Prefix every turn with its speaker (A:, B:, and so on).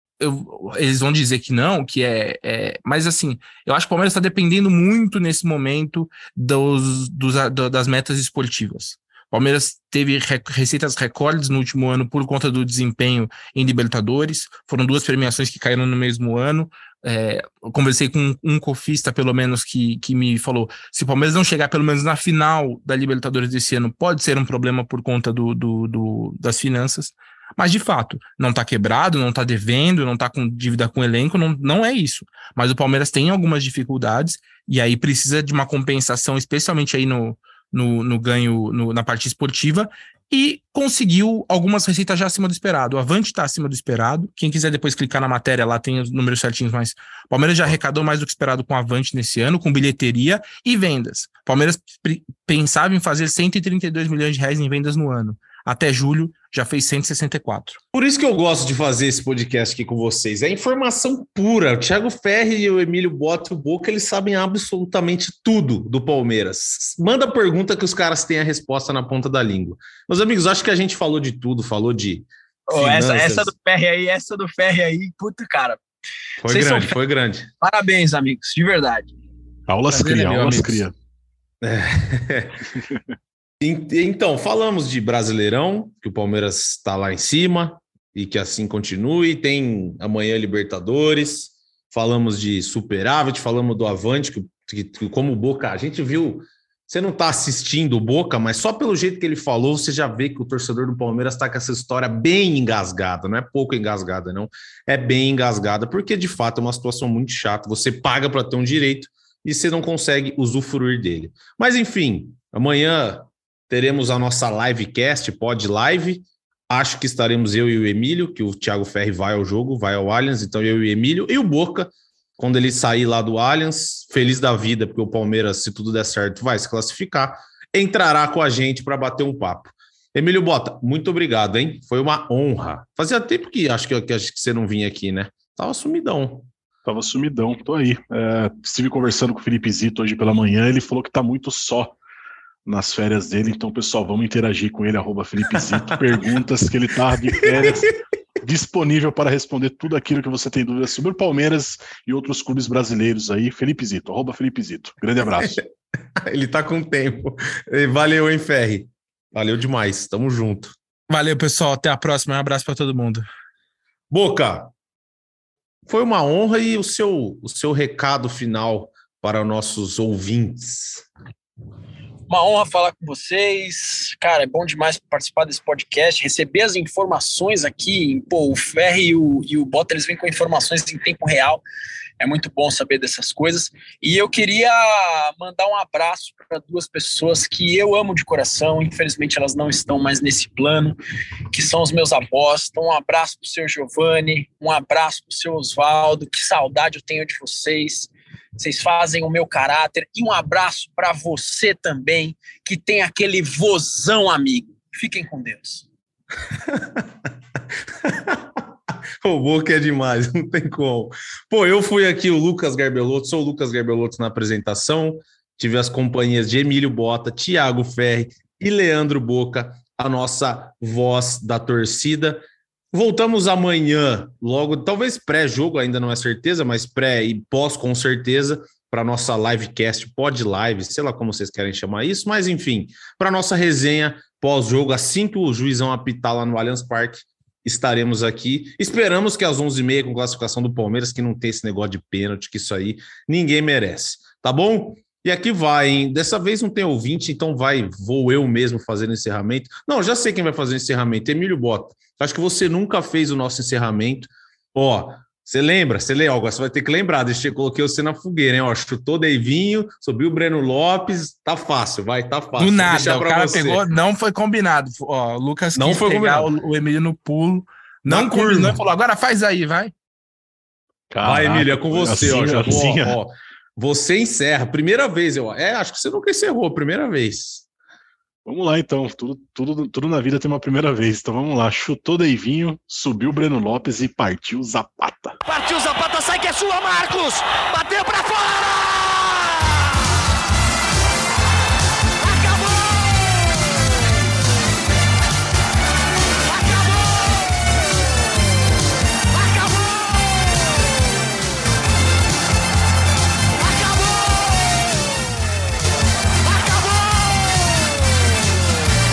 A: eu, eles vão dizer que não, que é, é, Mas assim, eu acho que o Palmeiras está dependendo muito nesse momento dos, dos, das metas esportivas. Palmeiras teve receitas recordes no último ano por conta do desempenho em Libertadores. Foram duas premiações que caíram no mesmo ano. É, conversei com um cofista, pelo menos, que, que me falou: se o Palmeiras não chegar pelo menos na final da Libertadores desse ano, pode ser um problema por conta do, do, do das finanças. Mas, de fato, não está quebrado, não está devendo, não está com dívida com elenco, não, não é isso. Mas o Palmeiras tem algumas dificuldades e aí precisa de uma compensação, especialmente aí no, no, no ganho no, na parte esportiva, e conseguiu algumas receitas já acima do esperado. O Avante está acima do esperado. Quem quiser depois clicar na matéria, lá tem os números certinhos, mas o Palmeiras já arrecadou mais do que esperado com o Avante nesse ano, com bilheteria e vendas. O Palmeiras pensava em fazer 132 milhões de reais em vendas no ano até julho já fez 164.
B: Por isso que eu gosto de fazer esse podcast aqui com vocês. É informação pura. O Thiago Ferri e o Emílio Bota e o Boca, eles sabem absolutamente tudo do Palmeiras. Manda pergunta que os caras têm a resposta na ponta da língua. Meus amigos, acho que a gente falou de tudo, falou de.
C: Oh, essa, essa do Ferri aí, essa do Ferri aí, puta, cara.
B: Foi Vocês grande, foi grande.
C: Parabéns, amigos, de verdade.
D: Aulas cria, aulas cria. É.
B: Então, falamos de Brasileirão, que o Palmeiras está lá em cima e que assim continue. Tem amanhã Libertadores. Falamos de superávit, falamos do Avante, que, que, como Boca, a gente viu. Você não está assistindo o Boca, mas só pelo jeito que ele falou, você já vê que o torcedor do Palmeiras está com essa história bem engasgada. Não é pouco engasgada, não. É bem engasgada, porque de fato é uma situação muito chata. Você paga para ter um direito e você não consegue usufruir dele. Mas enfim, amanhã teremos a nossa livecast, pod live, Acho que estaremos eu e o Emílio, que o Thiago Ferri vai ao jogo, vai ao Allianz, então eu e o Emílio. E o Boca, quando ele sair lá do Allianz, feliz da vida, porque o Palmeiras, se tudo der certo, vai se classificar, entrará com a gente para bater um papo. Emílio Bota, muito obrigado, hein? Foi uma honra. Fazia tempo que acho que, que, acho que você não vinha aqui, né? Tava sumidão.
D: Tava sumidão, tô aí. É, estive conversando com o Felipe Zito hoje pela manhã, ele falou que tá muito só nas férias dele. Então, pessoal, vamos interagir com ele, arroba Felipe Zito, perguntas que ele tá de férias, disponível para responder tudo aquilo que você tem dúvidas sobre o Palmeiras e outros clubes brasileiros aí. Felipe Zito, arroba Felipe Zito. Grande abraço.
B: ele tá com tempo. Valeu, hein, Ferri? Valeu demais. Tamo junto.
A: Valeu, pessoal. Até a próxima. Um abraço para todo mundo.
B: Boca, foi uma honra e o seu, o seu recado final para nossos ouvintes.
C: Uma honra falar com vocês. Cara, é bom demais participar desse podcast, receber as informações aqui. Pô, o Ferri e o, e o Bota, eles vêm com informações em tempo real. É muito bom saber dessas coisas. E eu queria mandar um abraço para duas pessoas que eu amo de coração. Infelizmente, elas não estão mais nesse plano, que são os meus avós. Então, um abraço para o seu Giovanni, um abraço para o seu Oswaldo. Que saudade eu tenho de vocês vocês fazem o meu caráter. E um abraço para você também, que tem aquele vozão amigo. Fiquem com Deus.
B: o Boca é demais, não tem como. Pô, eu fui aqui o Lucas Garbelotto, sou o Lucas Garbelotto na apresentação, tive as companhias de Emílio Bota, Tiago Ferri e Leandro Boca, a nossa voz da torcida. Voltamos amanhã, logo, talvez pré-jogo, ainda não é certeza, mas pré e pós com certeza, para nossa livecast, pod live, sei lá como vocês querem chamar isso, mas enfim, para nossa resenha pós-jogo, assim que o juizão apitar lá no Allianz Parque, estaremos aqui. Esperamos que às 11h30, com classificação do Palmeiras, que não tem esse negócio de pênalti, que isso aí ninguém merece, tá bom? E aqui vai, hein? Dessa vez não tem ouvinte, então vai, vou eu mesmo fazer o encerramento. Não, já sei quem vai fazer o encerramento, Emílio Bota. Acho que você nunca fez o nosso encerramento. Ó, você lembra? Você lembra? Agora você vai ter que lembrar. Deixa eu coloquei você na fogueira, hein? Ó, chutou Deivinho, subiu o Breno Lopes. Tá fácil, vai, tá fácil.
A: Do nada, o cara você. pegou, não foi combinado. Ó, o Lucas
B: não foi pegar
A: combinado. o Emílio no pulo. Não combinou e falou: agora faz aí, vai.
B: Caraca, vai, Emília, é com você, assim, ó, já assim, ó, ó, Você encerra. Primeira vez, eu. É, acho que você nunca encerrou, primeira vez.
D: Vamos lá então, tudo, tudo, tudo na vida tem uma primeira vez. Então vamos lá, chutou Deivinho, subiu o Breno Lopes e partiu Zapata.
E: Partiu Zapata, sai que é sua, Marcos! Bateu para fora!